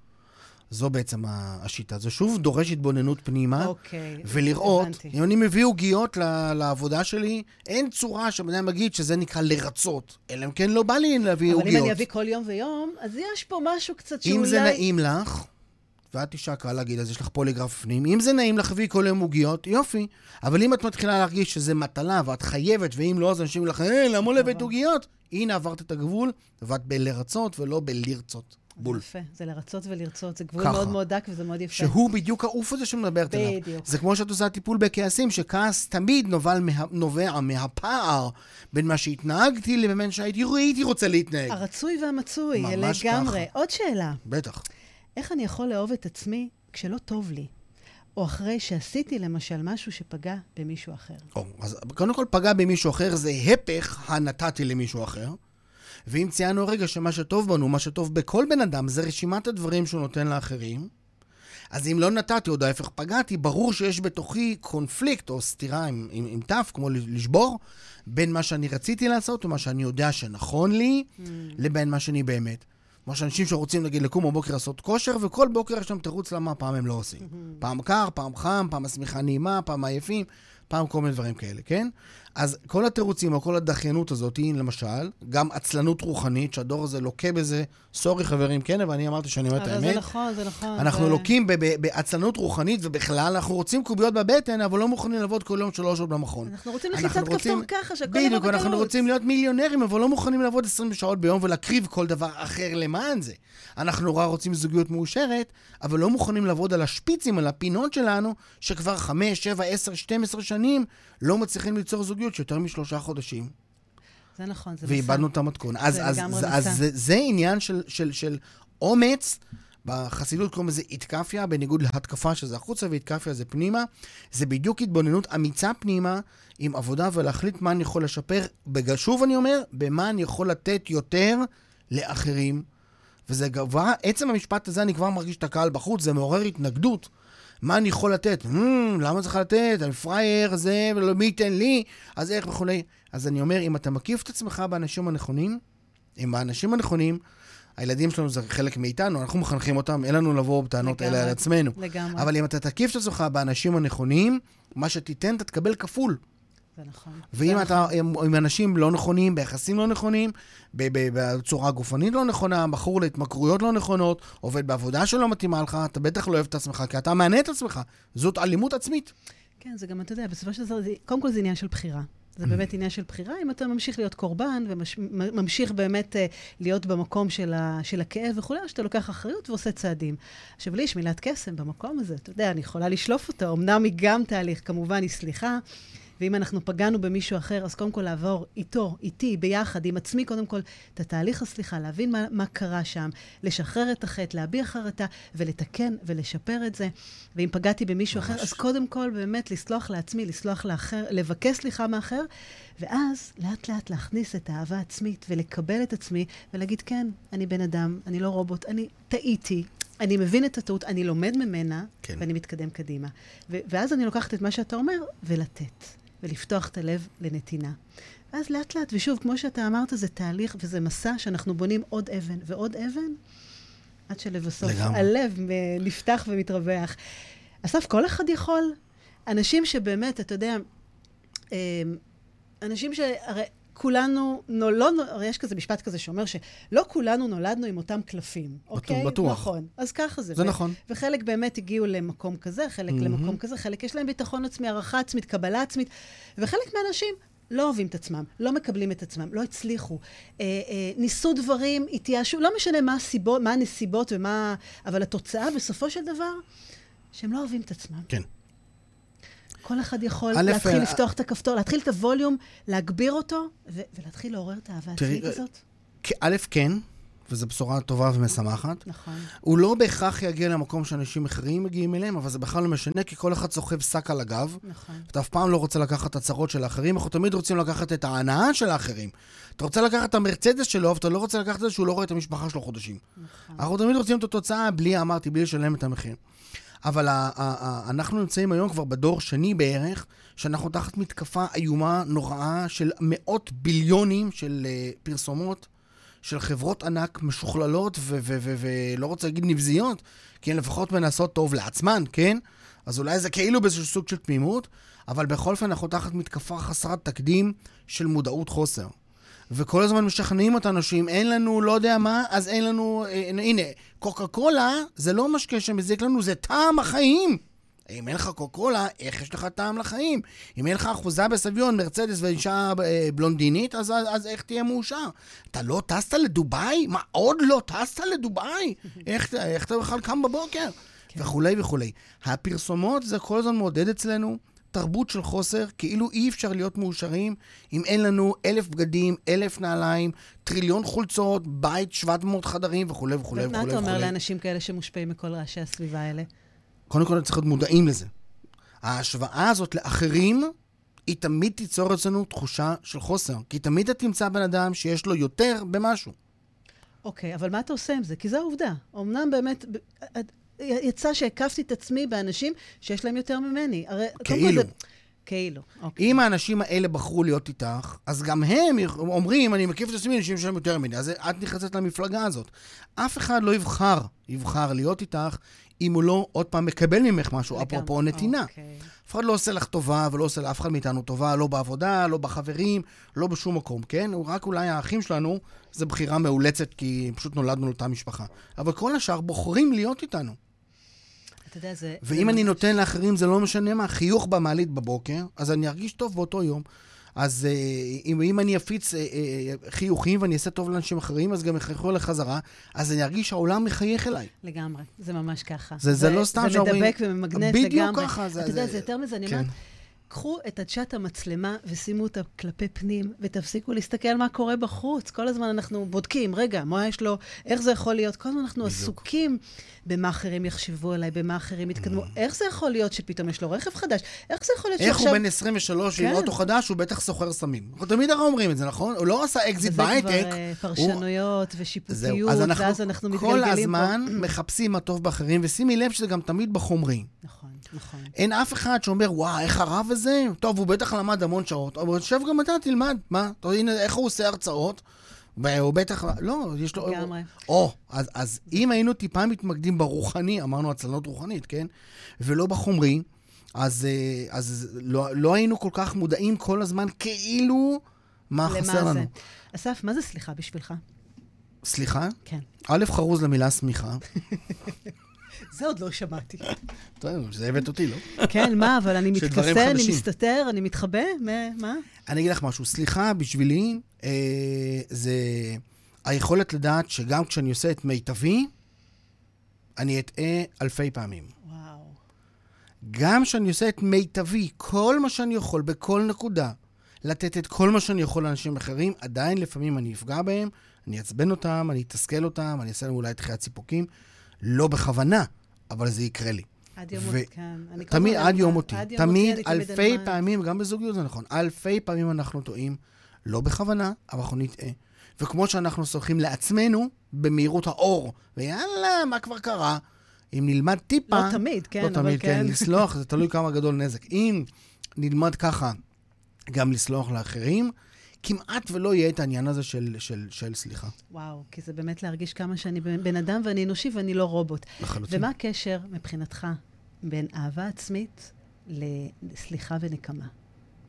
זו בעצם השיטה. זה שוב דורש התבוננות פנימה, אוקיי, ולראות, הבנתי. אם אני מביא עוגיות לעבודה שלי, אין צורה שבן אדם יגיד שזה נקרא לרצות, אלא אם כן לא בא לי להביא אבל עוגיות. אם אני אביא כל יום ויום, אז יש פה משהו קצת שאולי... אם זה נעים לך, ואת אישה קל להגיד, אז יש לך פוליגרף בפנים, אם זה נעים לך, הביא כל יום עוגיות, יופי. אבל אם את מתחילה להרגיש שזה מטלה ואת חייבת, ואם לא, אז אנשים לך, אה, למה לא הבאת עוגיות? הנה, עברת את הגבול, ואת בלרצות ולא בלרצות. בול. יפה, זה לרצות ולרצות, זה גבול ככה. מאוד מאוד דק וזה מאוד יפה. שהוא בדיוק העוף הזה שמדברת עליו. בדיוק. זה כמו שאת עושה טיפול בכעסים, שכעס תמיד נובע, מה, נובע מהפער בין מה שהתנהגתי לבין שהייתי הייתי רוצה להתנהג. הרצוי והמצוי, ממש לגמרי. ככה. עוד שאלה, בטח. איך אני יכול לאהוב את עצמי כשלא טוב לי? או אחרי שעשיתי למשל משהו שפגע במישהו אחר. או, אז קודם כל פגע במישהו אחר זה הפך הנתתי למישהו אחר. ואם ציינו רגע שמה שטוב בנו, מה שטוב בכל בן אדם, זה רשימת הדברים שהוא נותן לאחרים, אז אם לא נתתי, או ההפך פגעתי, ברור שיש בתוכי קונפליקט או סתירה עם, עם, עם תף, כמו לשבור, בין מה שאני רציתי לעשות ומה שאני יודע שנכון לי, Mm. לבין מה שאני באמת. כמו שאנשים שרוצים, נגיד, לקום בבוקר לעשות כושר, וכל בוקר יש שם תירוץ למה פעם הם לא עושים. פעם קר, פעם חם, פעם השמיכה נעימה, פעם עייפים, פעם כל מיני דברים כאלה, כן? אז כל התירוצים או כל הדחיינות הזאת, היא למשל, גם עצלנות רוחנית, שהדור הזה לוקה בזה, סורי חברים, כן, אבל אני אמרתי שאני אומר את אבל זה האמת. נכון, זה נכון. אנחנו זה- לוקים בעצלנות רוחנית, ובכלל, אנחנו רוצים קוביות בבטן, אבל לא מוכנים לעבוד כל יום שלוש שעות במכון. אנחנו רוצים אנחנו לחיצת כפתור ככה, שהכל בדיוק, יבוא אנחנו בקלות. רוצים להיות מיליונרים, אבל לא מוכנים לעבוד 20 שעות ביום ולהקריב כל דבר אחר למען זה. אנחנו נורא רוצים זוגיות מאושרת, אבל לא מוכנים לעבוד על השפיצים, על הפינות שלנו, שכבר 5, 7, 10, 12 שנים לא מצליחים ליצור זוגיות שיותר משלושה חודשים, זה נכון, זה מסע. ואיבדנו את המתכון. אז, זה אז, מסע. אז זה, זה עניין של, של, של אומץ. בחסידות קוראים לזה איתקפיה, בניגוד להתקפה שזה החוצה ואיתקפיה זה פנימה. זה בדיוק התבוננות אמיצה פנימה עם עבודה ולהחליט מה אני יכול לשפר. שוב אני אומר, במה אני יכול לתת יותר לאחרים. וזה כבר, עצם המשפט הזה, אני כבר מרגיש את הקהל בחוץ, זה מעורר התנגדות. מה אני יכול לתת? Hmm, למה צריך לתת? אני פראייר, זה, מי ייתן לי? אז איך וכולי. אז אני אומר, אם אתה מקיף את עצמך באנשים הנכונים, עם האנשים הנכונים, הילדים שלנו זה חלק מאיתנו, אנחנו מחנכים אותם, אין לנו לבוא בטענות לגמרי. האלה על עצמנו. לגמרי, אבל אם אתה תקיף את עצמך באנשים הנכונים, מה שתיתן, אתה תקבל כפול. זה נכון. ואם זה אתה עם, עם אנשים לא נכונים, ביחסים לא נכונים, בצורה גופנית לא נכונה, בחור להתמכרויות לא נכונות, עובד בעבודה שלא מתאימה לך, אתה בטח לא אוהב את עצמך, כי אתה מענה את עצמך. זאת אלימות עצמית. כן, זה גם, אתה יודע, בסופו של דבר, קודם כל זה עניין של בחירה. זה Mm. באמת עניין של בחירה, אם אתה ממשיך להיות קורבן וממשיך באמת אה, להיות במקום של, ה, של הכאב וכולי, או שאתה לוקח אחריות ועושה צעדים. עכשיו, לי יש מילת קסם במקום הזה, אתה יודע, אני יכולה לשלוף אותה, אמנם היא גם תהליך, כמובן, היא סליחה, ואם אנחנו פגענו במישהו אחר, אז קודם כל לעבור איתו, איתי, ביחד, עם עצמי, קודם כל, את התהליך הסליחה, להבין מה, מה קרה שם, לשחרר את החטא, להביע חרטה, ולתקן ולשפר את זה. ואם פגעתי במישהו ממש. אחר, אז קודם כל באמת לסלוח לעצמי, לסלוח לאחר, לבקש סליחה מאחר, ואז לאט לאט להכניס את האהבה העצמית ולקבל את עצמי ולהגיד, כן, אני בן אדם, אני לא רובוט, אני טעיתי. אני מבין את הטעות, אני לומד ממנה, כן. ואני מתקדם קדימה. ו- ואז אני לוקחת את מה שאתה אומר, ולתת, ולפתוח את הלב לנתינה. ואז לאט לאט, ושוב, כמו שאתה אמרת, זה תהליך וזה מסע שאנחנו בונים עוד אבן ועוד אבן, עד שלבסוף לגמרי. הלב נפתח ומתרווח. אסף, כל אחד יכול? אנשים שבאמת, אתה יודע, אה, אנשים שהרי כולנו, נו, לא, נו- הרי יש כזה משפט כזה שאומר שלא כולנו נולדנו עם אותם קלפים, אוקיי? בטוח. נכון. אז ככה זה. זה ו- נכון. וחלק באמת הגיעו למקום כזה, חלק מהמם. למקום כזה, חלק יש להם ביטחון עצמי, הערכה עצמית, קבלה עצמית, וחלק מהאנשים לא אוהבים את עצמם, לא מקבלים את עצמם, לא הצליחו. אה, אה, ניסו דברים, התייאשו, לא משנה מה הסיבות, מה הנסיבות ומה... אבל התוצאה בסופו של דבר, שהם לא אוהבים את עצמם. כן. כל אחד יכול א', להתחיל אה, לפתוח את הכפתור, להתחיל את הווליום, להגביר אותו, ו- ולהתחיל לעורר את האהבה העצמית אה, הזאת. א', כן, וזו בשורה טובה ומשמחת. נכון. הוא לא בהכרח יגיע למקום שאנשים אחרים מגיעים אליהם, אבל זה בכלל לא משנה, כי כל אחד סוחב שק על הגב. נכון. אתה אף פעם לא רוצה לקחת את הצרות של האחרים, אנחנו תמיד רוצים לקחת את ההנאה של האחרים. אתה רוצה לקחת את המרצדס שלו, אבל אתה לא רוצה לקחת את זה שהוא לא רואה את המשפחה שלו חודשים. נכון. אנחנו תמיד רוצים את התוצאה בלי, אמרתי, בלי לשלם את המחיר. אבל ה- ה- ה- אנחנו נמצאים היום כבר בדור שני בערך, שאנחנו תחת מתקפה איומה, נוראה, של מאות ביליונים של uh, פרסומות, של חברות ענק משוכללות ולא רוצה להגיד נבזיות, כי הן לפחות מנסות טוב לעצמן, כן? אז אולי זה כאילו באיזשהו סוג של תמימות, אבל בכל אופן אנחנו תחת מתקפה חסרת תקדים של מודעות חוסר. וכל הזמן משכנעים אותנו שאם אין לנו לא יודע מה, אז אין לנו... אה, הנה, קוקה קולה זה לא משקה שמזיק לנו, זה טעם החיים. אם אין לך קוקה קולה, איך יש לך טעם לחיים? אם אין לך אחוזה בסביון, מרצדס ואישה אה, בלונדינית, אז, אז, אז איך תהיה מאושר? אתה לא טסת לדובאי? מה, עוד לא טסת לדובאי? איך, איך אתה בכלל קם בבוקר? כן. וכולי וכולי. הפרסומות זה כל הזמן מעודד אצלנו תרבות של חוסר, כאילו אי אפשר להיות מאושרים אם אין לנו אלף בגדים, אלף נעליים, טריליון חולצות, בית, 700 חדרים וכולי וכולי וכולי. ומה אתה אומר לאנשים כאלה שמושפעים מכל רעשי הסביבה האלה? קודם כל, צריך להיות מודעים לזה. ההשוואה הזאת לאחרים, היא תמיד תיצור אצלנו תחושה של חוסר. כי תמיד אתה תמצא בן אדם שיש לו יותר במשהו. אוקיי, okay, אבל מה אתה עושה עם זה? כי זו העובדה. אמנם באמת, יצא שהקפתי את עצמי באנשים שיש להם יותר ממני. הרי, כאילו. כאילו, אוקיי. אם האנשים האלה בחרו להיות איתך, אז גם הם אומרים, אני מקיף את עצמי אנשים שלהם יותר ממני, אז את נכנסת למפלגה הזאת. אף אחד לא יבחר, יבחר להיות איתך, אם הוא לא עוד פעם מקבל ממך משהו. אפרופו נתינה. אוקיי. אף אחד לא עושה לך טובה ולא עושה לאף אחד מאיתנו טובה, לא בעבודה, לא בחברים, לא בשום מקום, כן? הוא רק אולי האחים שלנו, זו בחירה מאולצת, כי פשוט נולדנו לאותה משפחה. אבל כל השאר בוחרים להיות איתנו. אתה יודע, זה... ואם זה אני ממש... נותן לאחרים, זה לא משנה מה, חיוך במעלית בבוקר, אז אני ארגיש טוב באותו יום. אז אה, אם, אם אני אפיץ אה, אה, חיוכים ואני אעשה טוב לאנשים אחרים, אז גם יחייכו אליי חזרה, אז אני ארגיש שהעולם מחייך אליי. לגמרי, זה ממש ככה. זה, זה לא סתם שאומרים... זה מדבק וממגנט לגמרי. בדיוק ככה. זה, אתה יודע, זה יותר מזה, אני כן. אומרת... קחו את עדשת המצלמה ושימו אותה כלפי פנים, ותפסיקו להסתכל מה קורה בחוץ. כל הזמן אנחנו בודקים, רגע, מה יש לו, איך זה יכול להיות? כל הזמן אנחנו בדיוק. עסוקים במה אחרים יחשבו עליי, במה אחרים יתקדמו. Mm. איך זה יכול להיות שפתאום יש לו רכב חדש? איך זה יכול להיות שעכשיו... איך הוא בן 23 כן. עם אוטו חדש, הוא בטח סוחר סמים. אנחנו תמיד הרי אומרים את זה, נכון? הוא לא עשה אקזיט בהייטק. זה כבר uh, פרשנויות. ושיפוטיות, ואז אנחנו מתגלגלים פה. כל הזמן מחפשים מה טוב באחרים, ושימי לב שזה גם תמיד בחומרי. נכון, נכון. אין אף אחד שאומר, וואו, איך הרב הזה? טוב, הוא בטח למד המון שעות, אבל שב גם אתה, תלמד. מה? הנה, איך הוא עושה הרצאות? הוא בטח, לא, יש לו... לגמרי. או, אז, אז אם היינו טיפה מתמקדים ברוחני, אמרנו הצלנות רוחנית, כן? ולא בחומרי, אז, אה, אז לא, לא היינו כל כך מודעים כל הזמן כאילו מה חסר לנו. אסף, מה זה סליחה בשבילך? סליחה? כן. א', חרוז למילה סמיכה. זה עוד לא שמעתי. טוב, זה הבאת אותי, לא? כן, מה, אבל אני מתכסה, אני מסתתר, אני מתחבא, מה? אני אגיד לך משהו. סליחה, בשבילי, אה, זה היכולת לדעת שגם כשאני עושה את מיטבי, אני אטעה אלפי פעמים. וואו. גם כשאני עושה את מיטבי, כל מה שאני יכול, בכל נקודה, לתת את כל מה שאני יכול לאנשים אחרים, עדיין לפעמים אני אפגע בהם, אני אעצבן אותם, אני אתסכל אותם, אני אעשה להם אולי דחיית סיפוקים. לא בכוונה, אבל זה יקרה לי. עד יום מותי, כן. תמיד, עד יום מותי. תמיד, אלפי פעמים, גם בזוגיות זה נכון, אלפי פעמים אנחנו טועים, לא בכוונה, אבל אנחנו נטעה. וכמו שאנחנו סולחים לעצמנו, במהירות האור, ויאללה, מה כבר קרה? אם נלמד טיפה... לא תמיד, כן, לא אבל תמיד, כן. כן, לסלוח, זה תלוי כמה גדול נזק. אם נלמד ככה גם לסלוח לאחרים, כמעט ולא יהיה את העניין הזה של, של, של סליחה. וואו, כי זה באמת להרגיש כמה שאני בן אדם ואני אנושי ואני לא רובוט. לחלוטין. ומה הקשר מבחינתך בין אהבה עצמית לסליחה ונקמה?